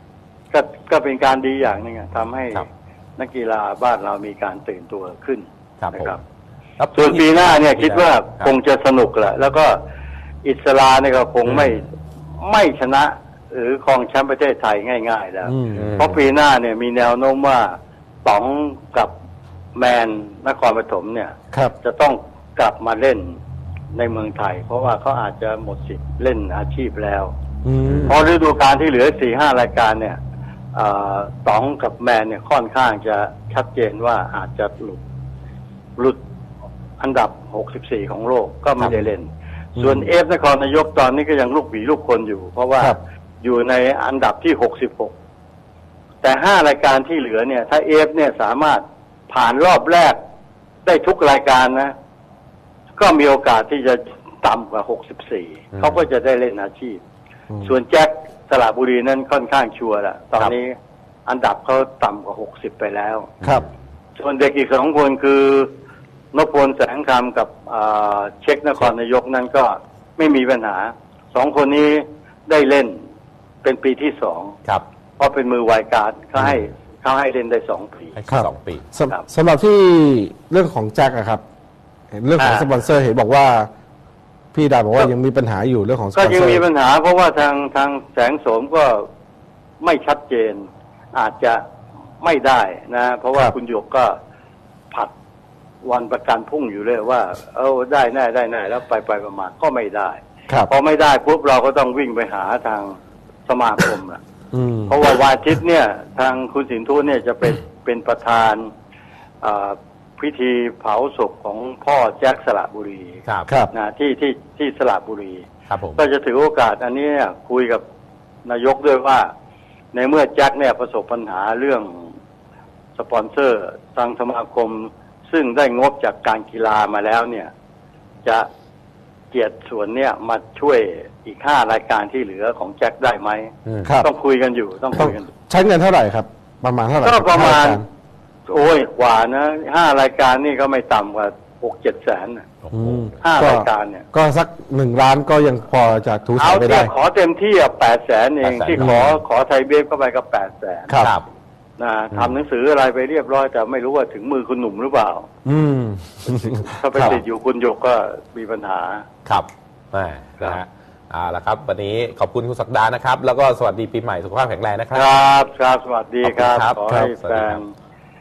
ก็ก็เป็นการดีอย่างหนึงอะทำให้ครับ นักกีฬาบ้านเรามีการตื่นตัวขึ้นครับนะผมครับแล้วส่วนปีหน้าเนี่ยคิดว่ารับคงจะสนุกแหละแล้วก็ อิสราเนี่ยก็คงไม่ไม่ชนะ หรือครองแชมป์ประเทศไทยง่ายๆแล้วอืมเพราะปีหน้าเนี่ยมีแนวโน้มว่าต๋องกับแมนนครปฐมเนี่ยครับจะต้องกลับมาเล่นในเมืองไทย เพราะว่าเขาอาจจะหมดสิทธิ์เล่นอาชีพแล้วอืมเพราะฤดูกาลที่เหลือสี่ห้ารายการเนี่ยเอ่อต๋องกับแมนเนี่ยค่อนข้างจะชัดเจนว่าอาจจะหลุดหลุดอันดับ 64 ของโลกก็ไม่ได้เล่นอืม ส่วนเอฟนครนายกตอนนี้ก็ยังลูกหวีลูกคนอยู่ เพราะว่าครับอยู่ในอันดับที่66แต่ห้ารายการที่เหลือเนี่ย ถ้าเอฟเนี่ยสามารถผ่านรอบแรกได้ทุกรายการนะ ก็มีโอกาสที่จะต่ำกว่า 64 เขาก็จะได้เล่นอาชีพอืมส่วนแจ็คสระบุรีนั้นค่อนข้างชัวร์ละตอนนี้อันดับเขาต่ำกว่า 60 ไปแล้ว ครับ ส่วนเด็กอีกสองคนคือ นพพลแสงคำกับอ่าเช็คนครนายกนั้นก็ไม่มีปัญหาสองคนนี้ได้เล่นเป็นปีที่สองครับ เพราะเป็นมือวายการดเขาให้เขาให้เล่นได้สองปีให้ครับ สองปีสำครับสำหรับที่เรื่องของแจ็คอะครับ เห็นเรื่องของอ่า สปอนเซอร์เห็นบอกว่าพี่ดาบอกว่าก็ยังมีปัญหาอยู่เรื่องของสปก็อนเซยังอมีร์ปัญหาเพราะว่าทางทางแสงโสมก็ไม่ชัดเจน อาจจะไม่ได้นะ เพราะว่าครับคุณหยกก็ผัด วันประกันพรุ่งอยู่เลยว่า เออได้แน่ได้แน่แล้วไปไปประมาณก็ไม่ได้ครับพอไม่ได้ปุ๊บเราก็ต้องวิ่งไปหาทางสมาคมอะอืมเพราะว่าวันอาทิตย์เนี่ย ทางคุณสินทุเนี่ยจะเป็นเป็นประธานอ่าพิธีเผาศพของพ่อแจ็คสระบุรีครับครับนะที่ที่ที่สระบุรีครับผมก็จะถือโอกาสอันนี้เนี่ยคุยกับนายกด้วยว่า ในเมื่อแจ็คเนี่ยประสบปัญหาเรื่องสปอนเซอร์ทางสมาคม ซึ่งได้งบจากการกีฬามาแล้วเนี่ย จะเกียรติส่วนเนี่ยมาช่วยอีกห้ารายการที่เหลือของแจ็คได้ไหมอืมครับ ต้องคุยกันอยู่ต้องต้อคุงยกันอยู่ใช้เงินเท่าไหร่ครับ ประมาณเท่าไหร่ก็ประมาณห้ยกโอ้ยกว่านะห้ารายการนี่ก็ไม่ต่ำกว่าหกเจ็ดแสนน่ะโอ้อืโหมห้าก็รายการเนี่ย ก็สักหนึ่งล้านก็ยังพอจะถูเอาสายไปเทีได้ยบขอเต็มที่อะแปดแสนเอง 800,000 ที่ขอขอไทยเบฟเข้าไปก็แปดแสน ครับครับ นะทำหนังสืออะไรไปเรียบร้อยแต่ไม่รู้ว่าถึงมือคุณหนุ่มหรือเปล่า อืมถ้าไปครับติดอยู่คุณหยกก็มีปัญหาครับแหม่นะฮะเอาละครับ วันนี้ขอบคุณคุณศักดานะครับ แล้วก็สวัสดีปีใหม่สุขภาพแข็งแรงนะคครับรับครับสวัสดีครับขอบขอคุณครับให้ครับสวัสแฟดีครันบ